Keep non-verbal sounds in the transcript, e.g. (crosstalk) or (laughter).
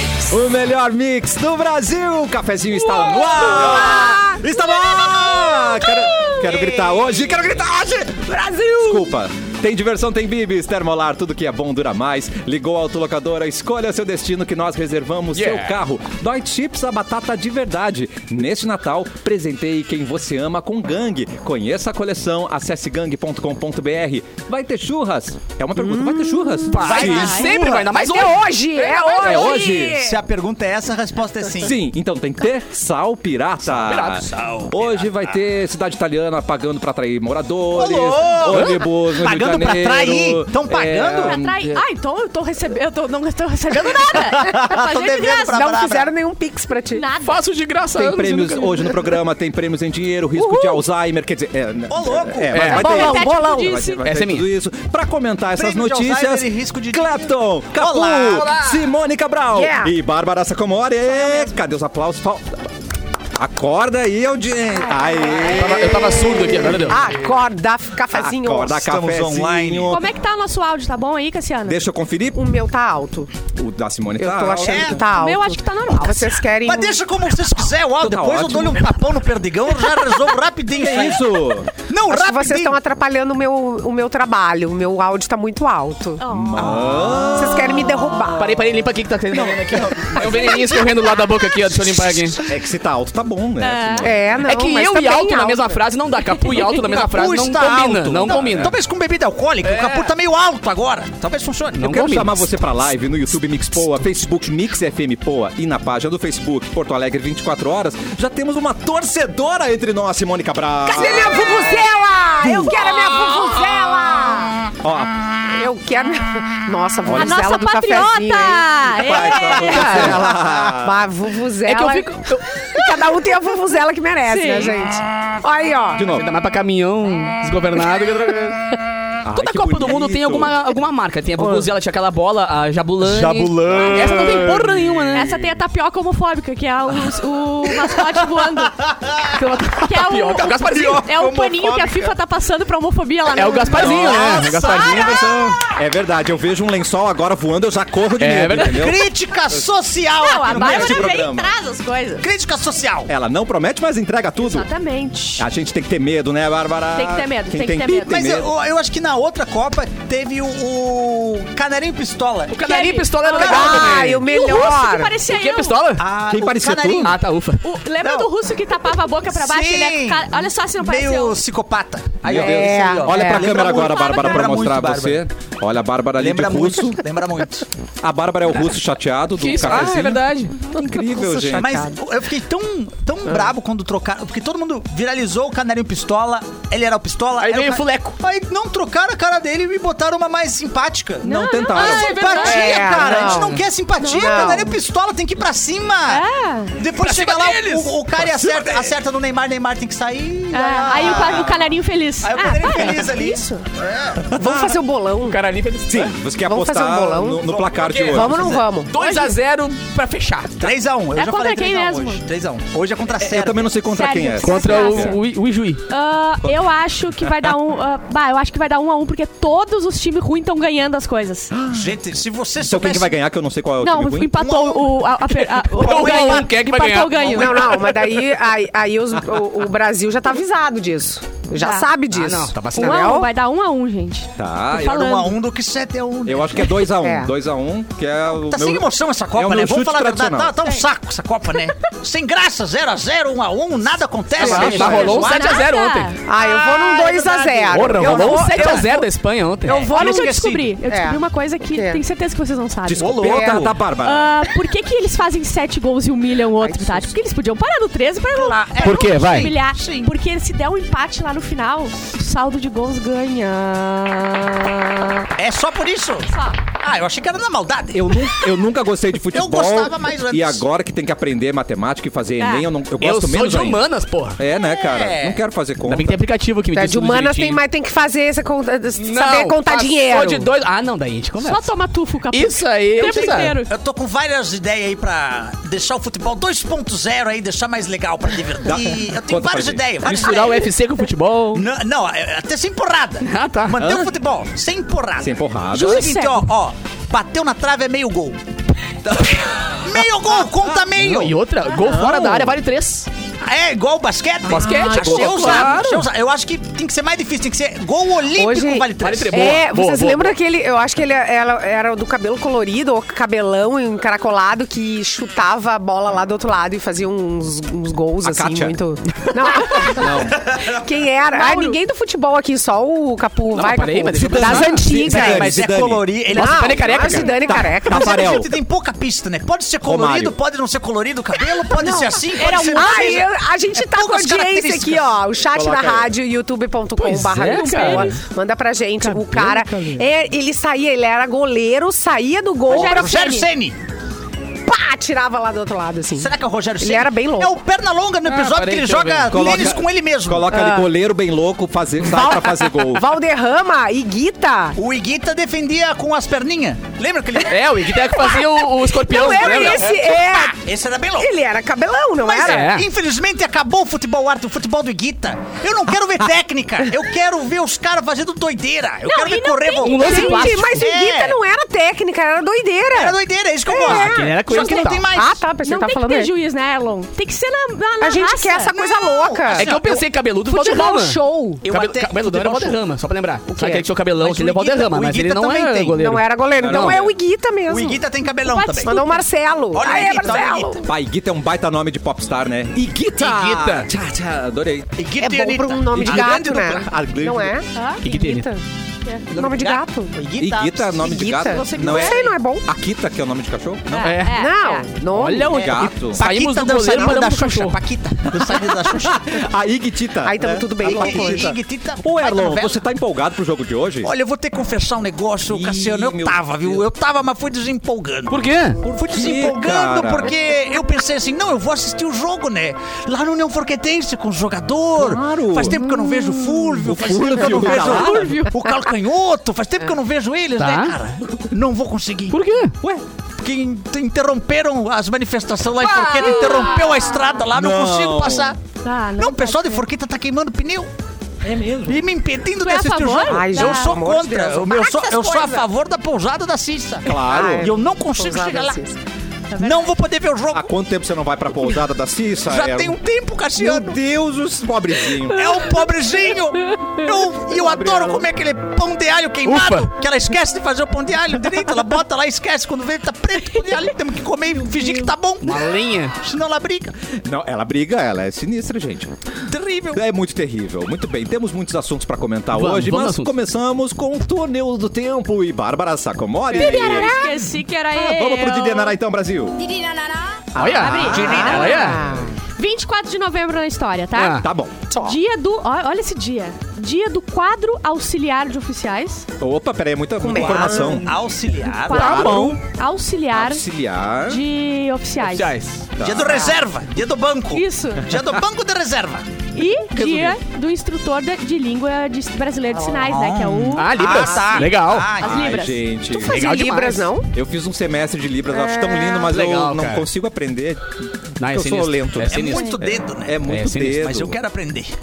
O melhor mix do Brasil. O cafezinho está no ar. Está no ar. Quero, quero gritar hoje. Quero gritar hoje. Brasil. Desculpa. Tem diversão, tem bibis, termolar, tudo que é bom dura mais. Ligou a autolocadora, escolha seu destino que nós reservamos Yeah. seu carro. Dói Chips, a batata de verdade. Neste Natal, presenteie quem você ama com Gang. Conheça a coleção, acesse gang.com.br. Vai ter churras? É uma pergunta, vai ter churras? Vai, Sim. ter sempre vai, ainda mais É hoje. hoje! É hoje! É hoje. Se a pergunta é essa, a resposta é sim. Sim, então tem que ter sal pirata. pirata. Hoje vai ter cidade italiana pagando pra atrair moradores, Ô, louco! ônibus no Rio de Janeiro. Pagando pra É, atrair? Tão pagando? Pra atrair. Ah, então eu tô recebendo. Eu tô, não tô recebendo (laughs) nada. Tá Tô gente devendo graça. pra não Brabra. fizeram nenhum pix pra ti. Eu Nada. Faço de graça. Tem anos e prêmios nunca- hoje no programa, tem prêmios em dinheiro, risco de Alzheimer, quer dizer... É, Ô, louco! É, mas vai ter- bolão, vai ter, vai bolão. ter, vai Essa ter é minha. tudo isso. Pra comentar essas Prêmio de notícias, Alzheimer e risco de Clapton, Capu, Olá. Olá. Simone Cabral Yeah. e Bárbara Sacomore. Cadê os aplausos? Fal- Acorda aí, audiência. Aê! Eu tava- Eu tava surdo aqui, agora deu. Acorda, f- cafezinho. Acorda, Estamos cafezinho. online. Como é que tá o nosso áudio? Tá bom aí, Cassiano? Deixa eu conferir. O meu tá alto. O da Simone Eu tá. tô alto. achando que tá alto. O meu acho que tá normal. Vocês querem... Mas Ah, deixa como vocês quiserem, uau, Tá depois eu ótimo. dou-lhe um tapão no perdigão, eu já (laughs) resolvo rapidinho Que isso aí. isso? Não, Acho que rapidinho. vocês estão atrapalhando o meu, o meu trabalho. O meu áudio tá muito alto. Ah, Ah, Vocês querem me derrubar. Parei, parei, limpa aqui que tá tendo aqui. ó. É um veneninho escorrendo do lado da boca aqui, ó. Deixa eu limpar aqui. É que se tá alto, tá bom, né? É, não, é que mas eu tá e bem alto na mesma frase não dá. Capu e alto na mesma frase tá, não está Então, combina. Não combina. É. Talvez com bebida alcoólica, o capô tá meio alto agora. Talvez funcione. Não Eu quero combina. chamar você pra live no YouTube Mix Poa, Facebook Mix FM Poa e na página do Facebook Porto Alegre 24 Horas. Já temos uma torcedora entre nós, Simone Cabral. Cadê é minha vuvuzela? Eu quero a minha vuvuzela! Ó, Eu quero... minha- Nossa, a A vuvuzela Nossa do cafezinho. hein? tá vai, patriota! vai, Ela- vovuzela. Mas a vuvuzela... É que eu fico. eu- Cada um tem a vuvuzela que merece, né, gente? Aí, ó. De novo. Ainda mais pra caminhão desgovernado que outra coisa. Ai, Toda que Copa do bonito. Mundo tem alguma, alguma marca. Tem a Vuvuzela, tinha aquela bola, a Jabulani. Jabulani. Essa não tem porra nenhuma, né? É. Essa tem a tapioca homofóbica, que é o, o (laughs) mascote voando. Que é o, Tapioca, Gasparzinho. é o paninho que a FIFA tá passando pra homofobia lá É o Gasparzinho, né? O Gasparzinho versão. É verdade, eu vejo um lençol agora voando, eu já corro de É medo, verdade. entendeu? Crítica social. Não, a aqui no Bárbara esse vem e programa. traz as coisas. Crítica social. É, Ela não promete, mas entrega tudo. Exatamente. A gente tem que ter medo, né, Bárbara? Tem que ter medo, Quem tem que ter pi- medo. Mas eu, eu acho que na outra Copa teve o, o Canarinho Pistola. O canarinho Teve. pistola era legal Ah, também. o E o russo que melhor. parecia O que é eu. pistola? Ah, Quem o parecia tu? Canarinho. Ah, tá, ufa. O- lembra Não. do russo que tapava a boca pra baixo? Ele é Sim. ca- Olha só se não pareceu. Meio psicopata. Aí, Meu ó, Deus. isso aí, ó. Olha É, pra lembra câmera agora, muito, Bárbara, pra Bárbara. mostrar Lembra você. Olha, a Bárbara ali Lembra de russo. muito. Lembra muito. A Bárbara é o russo chateado do Que isso? Ah, cafezinho. é verdade. Incrível, gente. Ah. Mas eu fiquei tão, tão brabo quando trocaram. Porque todo mundo viralizou o canarinho pistola. Ele era o pistola. Aí era veio o ca- fuleco. Aí não trocaram a cara dele e botaram uma mais simpática. Não, tentaram. Ah, é verdade. Simpatia, É, cara. A gente não. não quer simpatia. Não. Canarinho pistola tem que ir pra cima. É. Depois chega lá, o, o cara acerta, acerta no Neymar. Neymar tem que sair. Ah, aí o, ca- o canarinho feliz. Aí o Ah, canarinho para. feliz ali. Isso. Vamos fazer o bolão? O cara limpa ele. Sim, você quer Vamos fazer um apostar bolão? no, no placar de Vamos, hoje. Vamos ou não vamos? 2x0 pra fechar. 3x1. Eu É já contra falei quem 3x1 mesmo? hoje. 3x1. Hoje é contra a Eu Sérvia. também não sei contra Sério. quem é. Contra Desgraça. Então, o, o, I- o Ijuí. Ah, eu acho que vai dar um. ah, bah, eu acho que vai dar um a um, porque todos os times ruins estão ganhando as coisas. Ah, Gente, se você Então quem que vai ganhar, que eu não sei qual é o Não, time ruim? empatou o. a- a- (laughs) a- o- um, o ganho. um, quem é que vai Empatou o ganhar? ganho. Não, não, mas daí aí, aí os- o, o Brasil já tá avisado disso. Já Tá. sabe disso. não, tá Um vacinado. a um, Entendeu? vai dar um a um, gente. Tá, Tô eu- falando. 1x1 do que 7x1. Eu acho que é 2x1. É. 2x1, que é o Tá meu... sem emoção essa Copa, é o né? meu Vamos chute falar a verdade. Tá, tradicional. tá um saco essa (laughs) Copa, né? sem graça, 0x0, 1x1, nada acontece. Ah, né? tá, rolou um Zoado. 7x0 Nada. ontem. Ah, eu vou num 2x0. é Porra, Eu rolou um vou- 7x0 da Espanha ontem. Eu vou Olha o num que eu esquecido. descobri. Eu descobri É. uma coisa que quê? tenho certeza que vocês não sabem. Desculpa, louco. tá, Bárbara. Ah, por que, que eles fazem sete gols e humilham o outro, Tati? Porque eles podiam parar no 13 pra não lá. Por quê? Vai. humilhar. Porque se der um empate lá no final, o saldo de gols ganha. tá- É só por isso. Só. Ah, eu achei que era na maldade. Eu, nu- eu nunca gostei de futebol. gostava mais antes. E agora que tem que aprender matemática e fazer Enem, eu, não, eu Eu gosto sou menos de ainda. humanas, porra. É, né, cara? É. Não quero fazer Ainda conta. bem que tem aplicativo que me Tá, diz de tudo humanas tem, direitinho. mas tem que fazer essa conta, Não, saber contar passou dinheiro. de dois... Ah, não, daí a gente começa. Só toma tufo, capô. Isso aí, O eu ah, tempo sei lá. inteiro. Eu tô com várias ideias aí pra deixar o futebol 2.0 aí, deixar mais legal pra divertir. Eu tenho Conta pra várias gente. ideias, várias Misturar o ideias. UFC com o futebol. Não, não, é- até sem porrada. Ah, tá. Manter Hã? o futebol, sem porrada. Sem porrada. Diz o seguinte, Sério? ó, ó, bateu na trave é meio (laughs) gol. meio gol, conta meio. Não, e outra, gol fora da área vale três. É igual o basquete. Ah, Basquete, Achei pô, ousado, claro. achei ousado. Eu acho que tem que ser mais difícil, tem que ser gol olímpico Hoje- vale três. Vale três. Boa, É, boa, vocês boa, lembram boa. aquele. Eu acho que ele, ela era do cabelo colorido ou cabelão encaracolado que chutava a bola lá do outro lado e fazia uns, uns gols assim, (laughs) Kátia. muito. Não. Quem era? Ai, ninguém do futebol aqui, só o Capu. Vai, peraí, Capu. mas deixa eu Das pensar. antigas. Zidane, Mas é Zidane. colorido. Ele Nossa, Não, Zidane é careca, mas cara. Zidane Tá. careca. Tá. Mas Tafarel. a gente tem pouca pista, né? Pode ser colorido, Romário. pode não ser colorido o cabelo, pode ser assim, pode Era ser... um Ai, eu- a gente É tá com poucas audiência aqui, características. ó. O chat da Coloca aí. rádio, youtube.com.br. Pois é, cara. Manda pra gente. o Cabelo, cara, cabelo. é, ele saía, ele era goleiro, saía do gol, Rogério pra Rogério frente, Ceni. pá, tirava lá do outro lado, assim. Será que é o Rogério Ele Ceni? era bem louco. É o Pernalonga no episódio parei, que ele Ah, deixa eu joga ver. tênis com ele mesmo. Coloca ali goleiro bem louco, fazer, sai pra fazer gol. Valderrama e Guita. O Iguita defendia com as perninhas. Lembra que ele... É, o Iguita é que fazia o, o escorpião. Não era lembra? esse, é. Esse era bem louco. Ele era cabelão, não Mas, era? é. infelizmente, acabou o futebol arte, o futebol do Iguita. Eu não quero ver técnica. Eu quero ver os caras fazendo doideira. Eu quero ver correr. Um voltar. lance Gente, plástico. mas o É. Guita não era técnica, era doideira. Era doideira, é isso que eu É. gosto. Aquele era Só coisa que não que tem dá. mais. Ah, tá, pensei Não que tem tava que falando ter dele. juiz, né, Erlon? Tem que ser na, na, na A gente raça. Tá? quer essa coisa Não, louca. É que eu pensei cabeludo do Futebol Valderrama. show. Eu Cabelo, até- cabelo não é era futebol show. Valderrama, só pra lembrar. quê? Sabe aquele seu cabelão, Mas que ele é o Iguita- Valderrama, o mas Iguita ele não também era tem. goleiro. Não era goleiro, Não, então é não. o Iguita mesmo. O Iguita tem cabelão Mas- também. Mandou o Marcelo. Olha o Aê, Iguita, olha o Marcelo. Iguita. Pai, Guita é um baita nome de popstar, né? Iguita! Iguita. Tchá, tchá, adorei. É Iguita bom e pra Anitta. um nome de A grande gato, dupla. A né? grande Não é? Hã? Iguita e Anitta. Nome de gato. Iguita. Iguita, nome de Iguita. gato. Você que não sei, não é bom? Akita, que é o nome de cachorro? Não. É. Não, nome. Olha o Gato. Saímos Paquita do goleiro dançarina para da o Xuxa. cachorro. Paquita, dançarina da Xuxa. A Igitita. Aí tamo né? tudo bem, Tá A papo. Iguitita. Iguitita, Ô, baita Erlon, novela. você tá empolgado pro jogo de hoje? Olha, eu vou ter que confessar um negócio, Ih, Cassiano. Eu meu tava, viu? Deus. Eu tava, mas fui desempolgando. Por quê? Eu Fui quê, desempolgando cara? porque eu pensei assim, não, eu vou assistir o jogo, né? Lá no União Forquetense com o jogador. Claro. Hum, Faz tempo que eu não vejo o Fulvio. O faz tempo que eu Fulvio, não vejo cara. o Fulvio. O Calcanhoto. Faz tempo que eu não vejo eles, Tá. né, cara? Não vou conseguir. Por quê? Ué, porque in- interromperam as manifestações lá em Forqueta, interrompeu a estrada lá, não, Ah! Não. consigo passar. Ah, Não, o pessoal de pode ser. Forqueta tá queimando pneu. é mesmo. E me impedindo Tu de é a assistir o favor? jogo. Ai, eu gente, sou pelo amor de contra. Deus, eu meu, para sou, com essas eu sou a coisas. favor da pousada da Cissa. Claro. Ah, é. E eu não consigo Pousada chegar lá. Assis. Não vou poder ver o jogo. Há quanto tempo você não vai pra pousada da Cissa? Já Erlon? tem um tempo, Meu Cassiano. Deus, os pobrezinhos. É o pobrezinho. Eu, e eu adoro comer aquele pão de alho queimado. Ufa. Que ela esquece de fazer o pão de alho direito. Ela bota lá e esquece. Quando vê, tá preto o pão de alho. Temos que comer e fingir que tá bom. Malinha. Senão ela briga. Não, ela briga, ela é sinistra, gente. Terrível. É muito terrível. Muito bem, temos muitos assuntos pra comentar Vamos, hoje, vamos mas no assunto. começamos com o Torneio do Tempo e Bárbara Sacomori. Esqueci que era Ah, ele. vamos pro Didianará então, Brasil. Olha. Abre. Ah, É. Olha. 24 de novembro na história, tá? Ah. Tá bom. Dia do. ó, Olha esse dia. Dia do quadro auxiliar de oficiais. Opa, peraí, é muita informação. Auxiliar. Quadro bom. Tá Auxiliar Auxiliar. de oficiais. Sociais. Tá. Dia do reserva. Dia do banco. Isso. Dia do banco de reserva. (laughs) E dia do instrutor de, de língua de, brasileira de sinais, né? Que é o. Ah, Libras. Ah, tá. Legal. Ai, As Ai, libras. gente. Tu fazia Legal demais. Libras, não? Eu fiz um semestre de Libras, eu acho tão lindo, mas eu Legal, não cara. consigo aprender. Não, é eu sou sinistro. lento. É é sinistro. muito dedo, né? É muito É sinistro, dedo. Mas eu quero aprender.